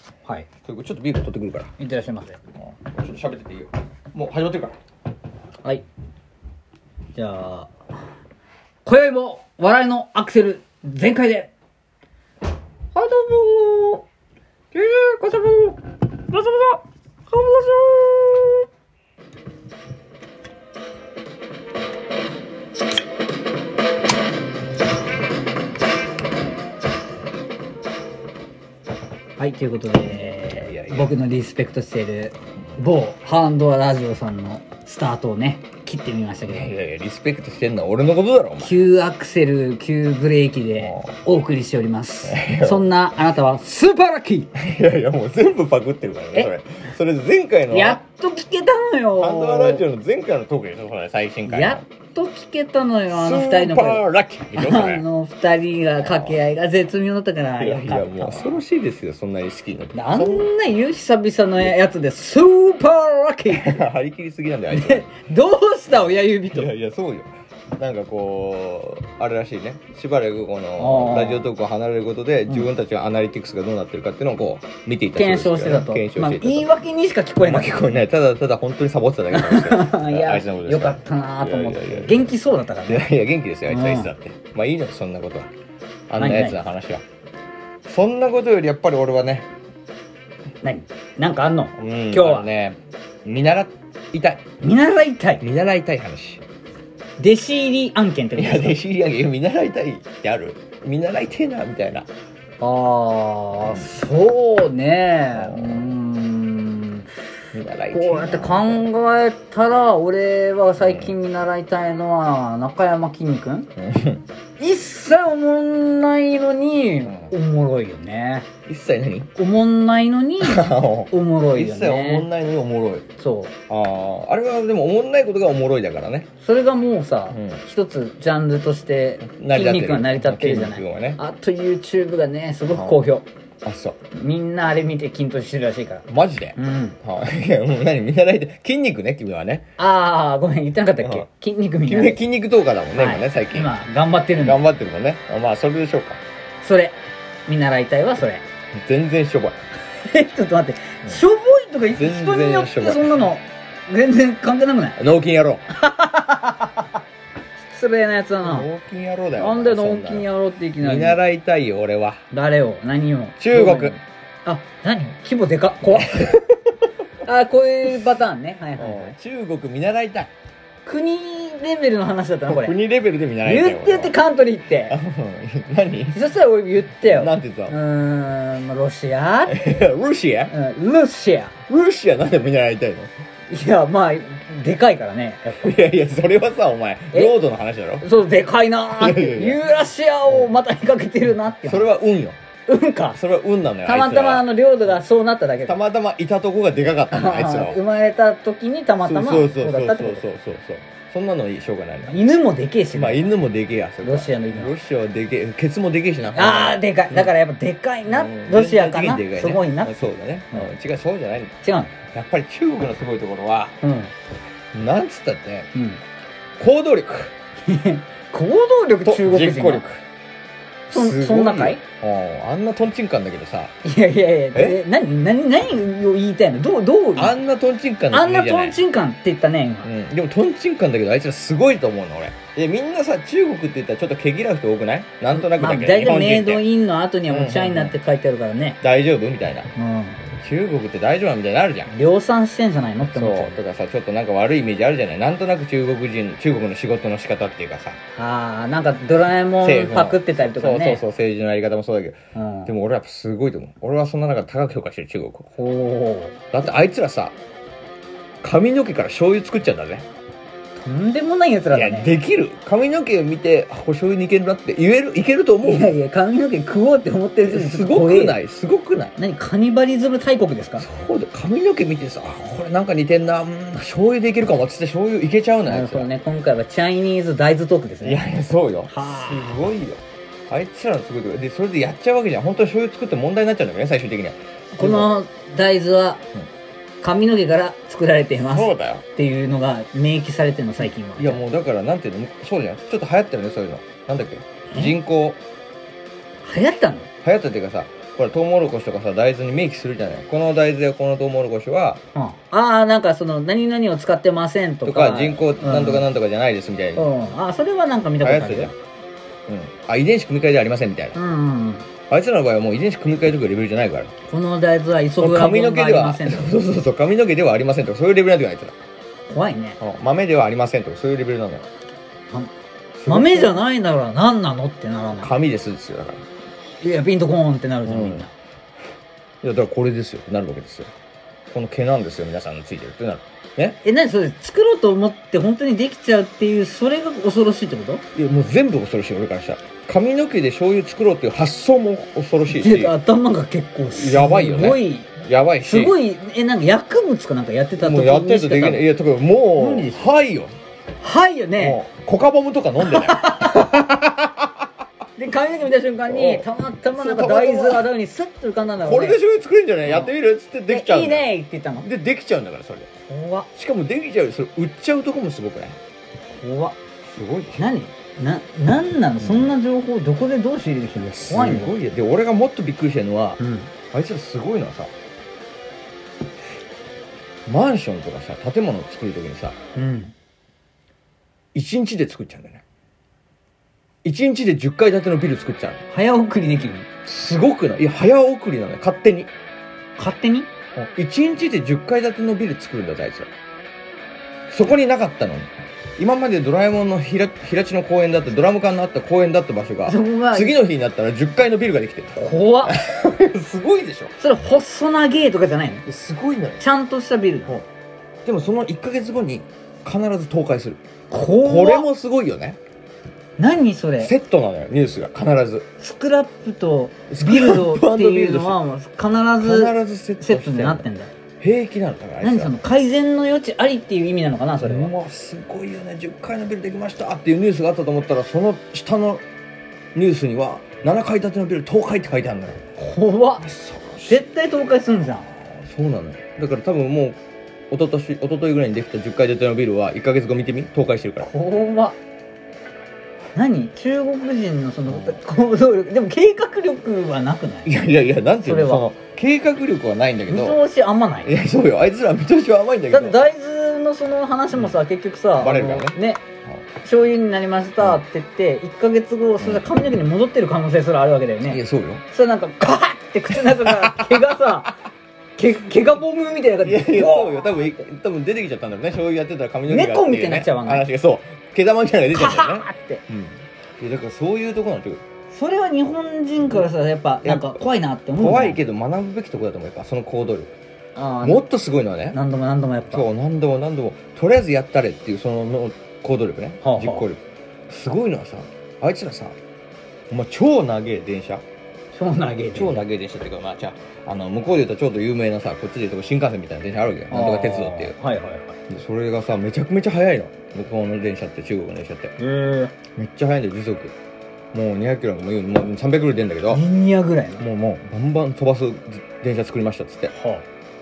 はいちょっとビール取ってくるからいってらっしゃいませちょっと喋ってていいよもう始まってるからはいじゃあ今宵も笑いのアクセル全開ではいどうもーえー、ガチャボーガチャボーカモはいということでいやいや僕のリスペクトしている某ハンドアラジオさんのスタートをね切ってみましたけいやいどやいやリスペクトしてんのは俺のことだろお前急アクセル急ブレーキでお送りしておりますそんなあなたはスーパーラッキーいやいやもう全部パクってるからねそれそれ前回のやっと聞けたのよハンドアラジオの前回のトークでしょそれ最新回のやっと聞けたのよあの二人スーのパ声ーラッキー でしょそあれの二人が掛け合いが絶妙だったからいよやいやもうかった恐ろしいですよそんなに好きになってあんな言う久々のやつでスーパーラッキー張り切りすぎなんだよあいつどうした親指といやいやそうよなんかこうあれらしいねしばらくこのあーラジオトークを離れることで自分たちのアナリティクスがどうなってるかっていうのをこう見ていた検証してたとそうですよまあね検証していたと、言い訳にしか聞こえまなあい聞こえないただただ本当にサボってただけなんですけ どいあやいつのことですよからったなと思っいやいやいやて元気そうだったからいねやいや元気ですよあいつうんあいつだってまあいいのよそんなことはあんなやつの話はそんなことよりやっぱり俺はね、何なんかあんのうん今日あのはね見習いたい見習いたい見習いたい話弟子入り案件ってこいとや弟です子入り上げ見習いたいってある見習いてえなみたいなかああそうねうーん見習いてえなこうやって考えたら俺は最近見習いたいのは中山きんに君一切おもんないのにおもろいよね一切 何おもんない のにおもろい一よ切おもんねないのにおもろいそうあああれはでもおもんないことがおもろいだからねそれがもうさ、うん一つジャンルとして筋肉が成り立ってるじゃな筋い肉はねあと YouTube がねすごく好評あそうみんなあれ見て筋トレしてるらしいからマジでうんはいい やもう何見習いて筋肉ね君はねああごめん言ってなかったっうんけ筋肉見君なはれ筋肉動画だもんね、はい今ね最近今頑張ってるんだ頑張ってるもんねあまあそれでしょうかそれ見習いたい はそれ全然しょぼいえちょっと待ってしょぼいとか人によっ全然しょぼていそんなの全然関係なくない脳筋野郎失礼なやつだな脳筋野郎だよなんで脳筋やろうっていきな見り習いたいよ俺は誰を何を中国どこにあ何規模でかっ 怖っあこういうパターンねはいはい、はい、中国見習いたい国レベルの話だったなこれ国レベルで見習いたい言っててかカントリーって 何そしたら俺言ってよなんて言ってうたのーんまあロシア、うロシアん、ロシアロシアなんで見習いたいの いやまあでかいからねやっぱいやいや、それはさ、お前、え領土の話だろそうでかいなーっていやいやいやユーラシアをまたにかけてるなってそれは運よ。うんかそれは運なのよ。たまたまああいの領土がそうなっただけつらはたでまたまいたとこがでかかったの、あいつらは。生まれた時にたまたまそそううそうだそっうたそっうてそこうそうそうそう。そんなのしょうがないとな。犬もでけえしねまあ、犬もでけえや、それはロシアの犬ロシアはでけえ、ケツもでけえしな。あーでかいだからやっぱでかいなうんロシアかな全体的にですごいな違ねそうだね。ううんん違う、そうじゃないんだ。うのやっぱり中国のすごいところは、うんなんつったって、うん行動力行動力と中国人実行が力。そんすごいよそんなかいうんあんなトンチンカンだけどさ、いやいやいやええ何何何を言いたいのどうどうあんなトンチンカンあだんけじゃなないトンチンカンって言ったね今うん、でもトンチンカンだけどあいつらすごいと思うの俺でみんなさ中国って言ったらちょっと毛嫌う人多くないなんとなくまあだけど、大日体本メ人イってドインの後にはもうチャイナって書いてあるからね大丈夫みたいなうん中国って大丈夫なみたいになるじゃん量産してんじゃないのってそ思っちゃううとかさちょっとなんか悪いイメージあるじゃないなんとなく中国人中国の仕事の仕方っていうかさああなんかドラえも政ん府のパクってたりとかそうそうねそう政治のやり方もそうだけどうんでも俺はやっぱすごいと思う俺はそんな中高く評価してる中国をほうだってあいつらさ髪の毛から醤油作っちゃうんだぜとんでもないやつらいだやねできる髪の毛見てあこれ醤油にいけるなって言えるいけると思ういやいや髪の毛食おうって思ってる時点ですごくないいすごくない何カニバリズム大国ですかそうだ髪の毛見てさあこれなんか似てんなうん醤油でいけるかもっつって醤油いけちゃうのよなあるいつほらどね今回はチャイニーズ大豆トークですいねやいやそうよはあすごいよあいつらのすごいとこでそれでやっちゃうわけじゃん本当に醤油作って問題になっちゃうんだよね最終的にはこの大豆は髪の毛から作られていますそうだよっていうのが明記されてるの最近はいやもうだからなんていうのそうじゃんちょっと流行ってるねそういうのなんだっけえ人口流行ったの流行ったっていうかさこほらトウモロコシとかさ大豆に明記するじゃないこの大豆やこのトウモロコシはうんああなんかその何々を使ってませんととかか人口なんとかなんとかじゃないですみたいな、ううんん、うん、あそれはなんか見たことあるよあ遺伝子組み換えじゃありませんみたいなうんうんうんあいつらの場合はもう遺伝子組み換えとかレベルじゃないからこの大豆は急ぐ髪の毛があでりはませんとか そうそうそう髪の毛ではありませんとかそういうレベルなんだよあい怖い ねつらうん豆ではありませんとかそういうレベルなんだよ豆じゃないなら何なのってならな紙ですですよだからいいいやピンとコーンってなるじゃん、うんみんなやだからこれですよなるわけですよこの毛なんですよ皆さんのついてるってなるねえ何それ作ろうと思って本当にできちゃうっていうそれが恐ろしいってこといやもう全部恐ろしい俺からしたら髪の毛で醤油作ろうっていう発想も恐ろしいていうしか頭が結構すやばいよねごいやばいしすごいえなんか薬物かなんかやってたもうやってるとできないいやとかも無理でしうはいよはいよねもうコカボムとか飲ん でないで髪の毛見た瞬間にうんたまたまなんか大豆が頭にスッと浮かんだんだろこうれねで醤油作れるんじゃないやってみるっつってできちゃうんいいだよねって言ったのでできちゃうんだからそれで怖っしかもできちゃうよそれ売っちゃうとこもすごくない怖っすごいでしょ何な何なのそんな情報どこでどう仕入れてきてるのす怖いごのいよで俺がもっとびっくりしたのはうんあいつらすごいのはさマンションとかさ建物を作るときにさうん1日で作っちゃうんだよね1日で10階建てのビル作っちゃうの早送りできるすごくないいや早送りなのよ勝手に勝手に1日で10階建てのビル作るんだってあいつらそこになかったのに今までドラえもんの平平地の公園だったドラム缶のあった公園だった場所がそこが次の日になったら10階のビルができてる怖っ すごいでしょそれ細長えとかじゃないのすごいのよちゃんとしたビルだでもその1ヶ月後に必ず倒壊するこれ怖っもすごいよね何それセットなのよニュースが必ずスクラップとビルドっていうのはもう必ず必ずセットセットになってのんだ平気なのだからあいつら何その改善の余地ありっていう意味なのかなそれはもうすごいよね10階のビルできましたっていうニュースがあったと思ったらその下のニュースには7階建てのビル倒壊って書いてあるんだよ怖っ恐ろしい絶対倒壊するじゃんそうなのよだから多分もう一昨年一昨日ぐらいにできた10階建てのビルは1ヶ月後見てみ倒壊してるから怖っ何中国人のそのうん行動力でも計画力はなくないいやいやいやなんていうのそそれはの計画力はないんだけ見ど通しあんまないいやそうよあいつら見通しは甘いんだだっけてど大豆のその話もさ結局さバレるからねあのね醤油になりましたって言って1か月後それじゃ髪の毛に戻ってる可能性すらあるわけだよいねやそうよそれなんかカーッて口の中が毛 がさ毛毛がボムみたいな感いじやいでやそうよ多分い多分出てきちゃったんだろうね醤油やってたら髪の毛が猫みたいになっちゃうわね話がそう毛玉みたいなのが出ちカゃったんだよねーッて うん、いやだからそういうとこなんてそれは日本人からさやっぱなんか怖いなって思う怖いけけど学ぶべきとこだと思うやっぱその行動力あもっとすごいのはね何度も何度もやっぱ今日何度も何度もとりあえずやったれっていうその行動力ね、はあはあ実行力すごいのはさあいつらさお前超長え電車超投げて超長え電車っていうかまあじゃああの向こうで言うとちょっと有名なさこっちで言うと新幹線みたいな電車あるわけよなんとか鉄道っていうあーはいはいはいでそれがさめちゃくめちゃ速いの向こうの電車って中国の電車ってえめっちゃ速いんだよ時速もう200キロもう300キロ出るんだけどリニアぐらいものうもうバンバン飛ばす電車作りましたっつって